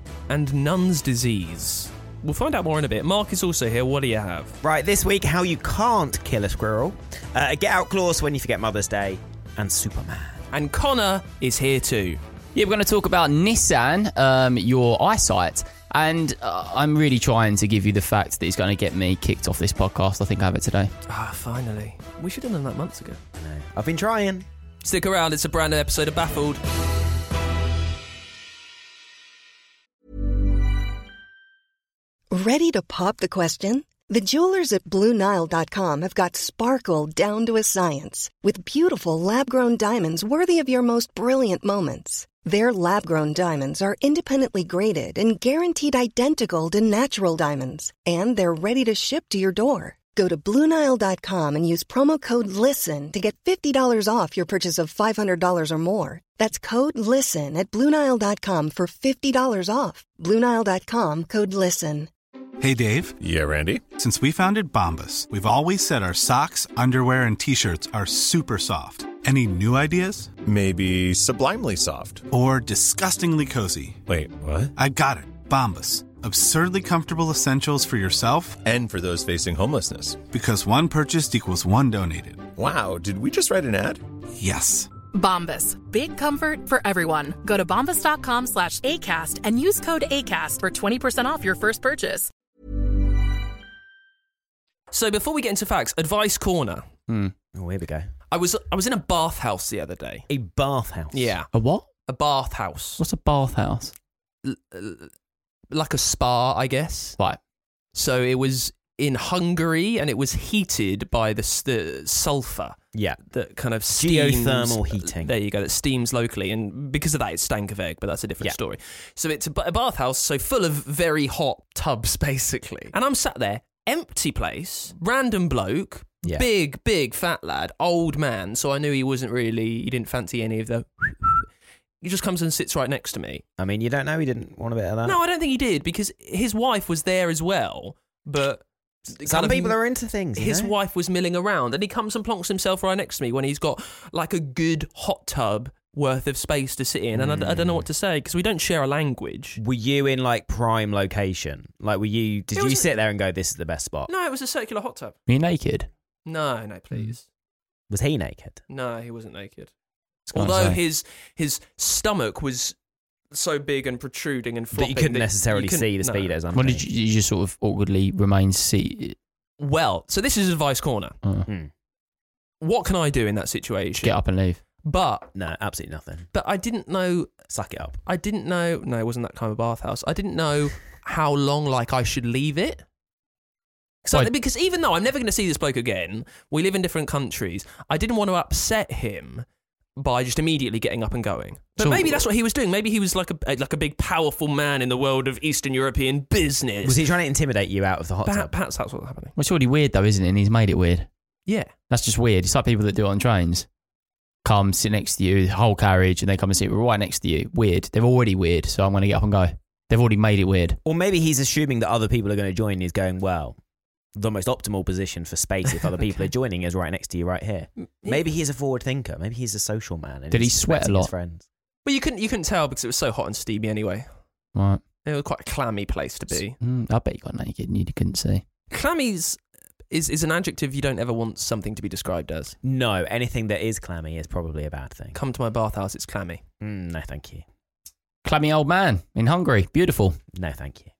and Nun's disease. We'll find out more in a bit. Mark is also here. What do you have? Right, this week, how you can't kill a squirrel, uh, get out clause when you forget Mother's Day, and Superman. And Connor is here too. Yeah, we're going to talk about Nissan, um, your eyesight. And uh, I'm really trying to give you the fact that he's going to get me kicked off this podcast. I think I have it today. Ah, finally. We should have done that months ago. I've been trying. Stick around, it's a brand new episode of Baffled. Ready to pop the question? The jewelers at BlueNile.com have got sparkle down to a science with beautiful lab grown diamonds worthy of your most brilliant moments. Their lab grown diamonds are independently graded and guaranteed identical to natural diamonds, and they're ready to ship to your door. Go to BlueNile.com and use promo code LISTEN to get $50 off your purchase of $500 or more. That's code LISTEN at BlueNile.com for $50 off. BlueNile.com code LISTEN. Hey, Dave. Yeah, Randy. Since we founded Bombus, we've always said our socks, underwear, and t shirts are super soft. Any new ideas? Maybe sublimely soft. Or disgustingly cozy. Wait, what? I got it. Bombus. Absurdly comfortable essentials for yourself And for those facing homelessness. because one purchased equals one donated. Wow, did we just write an ad? Yes. Bombas. Big comfort for everyone. Go to bombas.com slash ACAST and use code ACAST for 20% off your first purchase. So before we get into facts, advice corner. Oh, here we go. I was I was in a bathhouse the other day. A bathhouse. Yeah, A what? a bathhouse. What's a bathhouse? Like a spa, I guess. Right. So it was in Hungary and it was heated by the, s- the sulfur Yeah. that kind of steams. Geothermal heating. There you go. That steams locally, and because of that, it stank of egg. But that's a different Yeah. story. So it's a, ba- a bathhouse, so full of very hot tubs, basically. And I'm sat there, empty place, random bloke, Yeah. big, big fat lad, old man. So I knew he wasn't really. He didn't fancy any of the. He just comes and sits right next to me. I mean, you don't know he didn't want a bit of that. No, I don't think he did because his wife was there as well. But Some kind of- people are into things. you his know? wife was milling around and he comes and plonks himself right next to me when he's got like a good hot tub worth of space to sit in and I d- I, don't know what to say because we don't share a language Were you in like prime location? Like, were you? Did It you was- sit there and go, "This is the best spot"? no it was a circular hot tub Are you naked? no Mm. no please Was he naked? no he wasn't naked It's gonna although say. his his stomach was so big and protruding and But flopping you couldn't that necessarily couldn't- see the no. speedos. What did you, you just sort of awkwardly remain seated? well so this is advice corner Uh, Hmm. what can I do in that situation get up and leave. but No, absolutely nothing. but I didn't know Suck it up. I didn't know. No, it wasn't that kind of bathhouse. I didn't know how long, like, I should leave it. 'Cause I- Why? because even though I'm never going to see this bloke again, we live in different countries. I didn't want to upset him by just immediately getting up and going. But So- maybe that's what he was doing. Maybe he was like a like a big powerful man in the world of Eastern European business. Was he trying to intimidate you out of the hot Perhaps, tub? perhaps that's what's happening. Well, it's already weird, though, isn't it? And he's made it weird. Yeah. That's just weird. It's like people that do it on trains. Come sit next to you, the whole carriage, and they come and sit right next to you. Weird. They're already weird, so I'm going to get up and go. They've already made it weird. Or maybe he's assuming that other people are going to join and he's going, well, the most optimal position for space if other people are joining is right next to you, right here. Maybe he's a forward thinker. Maybe he's a social man. And Did he he's sweat a expecting his lot? Friends. Well, you couldn't you couldn't tell because it was so hot and steamy anyway. Right. It was quite a clammy place to be. Mm, I bet you got naked and you couldn't see. Clammy's is is an adjective you don't ever want something to be described as. No, anything that is clammy is probably a bad thing. Come to my bathhouse, it's clammy. Mm, no, thank you. Clammy old man in Hungary. Beautiful. No, thank you.